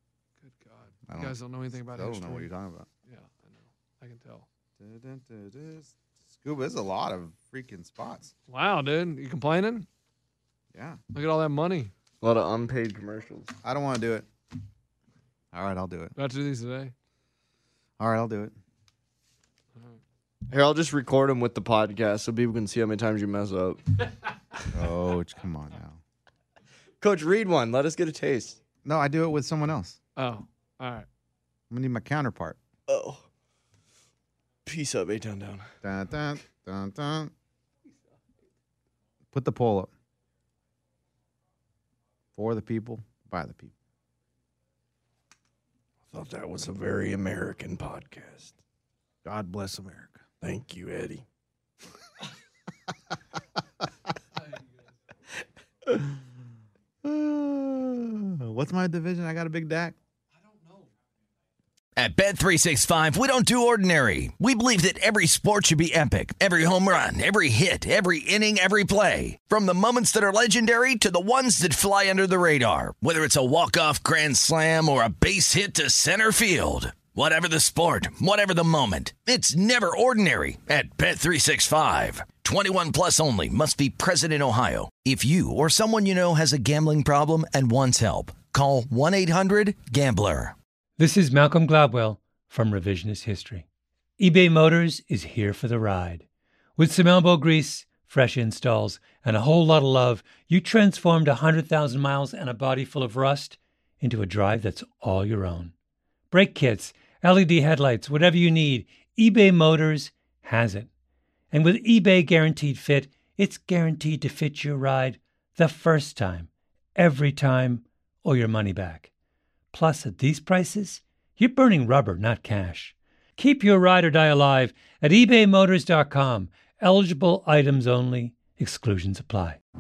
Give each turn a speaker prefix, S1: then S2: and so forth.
S1: You guys don't know anything about
S2: I don't
S1: history.
S2: know what you're talking about.
S1: Yeah, I know. I can tell.
S2: Scuba is a lot of freaking spots.
S1: Wow, dude, you complaining?
S2: Yeah.
S1: Look at all that money.
S3: A lot of unpaid commercials.
S2: I don't want to do it. All right, I'll do it.
S1: Do I have to do these today?
S2: All right, I'll do it.
S3: Here, I'll just record them with the podcast so people can see how many times you mess up.
S2: Oh, come on now.
S3: Coach, read one. Let us get a taste.
S2: No, I do it with someone else.
S1: Oh, all right.
S2: I'm gonna need my counterpart.
S3: Oh. Peace up, eight down down.
S2: Dun, dun, dun, dun. Put the poll up. For the people, by the people.
S3: I thought that was a very American podcast.
S2: God bless America.
S3: Thank you, Eddie.
S2: Uh, what's my division? I got a big DAC.
S4: At Bet365, we don't do ordinary. We believe that every sport should be epic. Every home run, every hit, every inning, every play. From the moments that are legendary to the ones that fly under the radar. Whether it's a walk-off grand slam or a base hit to center field. Whatever the sport, whatever the moment, it's never ordinary at Bet365. 21 plus only must be present in Ohio. If you or someone you know has a gambling problem and wants help, call 1-800-GAMBLER.
S5: This is Malcolm Gladwell from Revisionist History. eBay Motors is here for the ride. With some elbow grease, fresh installs, and a whole lot of love, you transformed a 100,000 miles and a body full of rust into a drive that's all your own. Brake kits, LED headlights, whatever you need, eBay Motors has it. And with eBay Guaranteed Fit, it's guaranteed to fit your ride the first time, every time, or your money back. Plus, at these prices, you're burning rubber, not cash. Keep your ride or die alive at ebaymotors.com. Eligible items only, exclusions apply.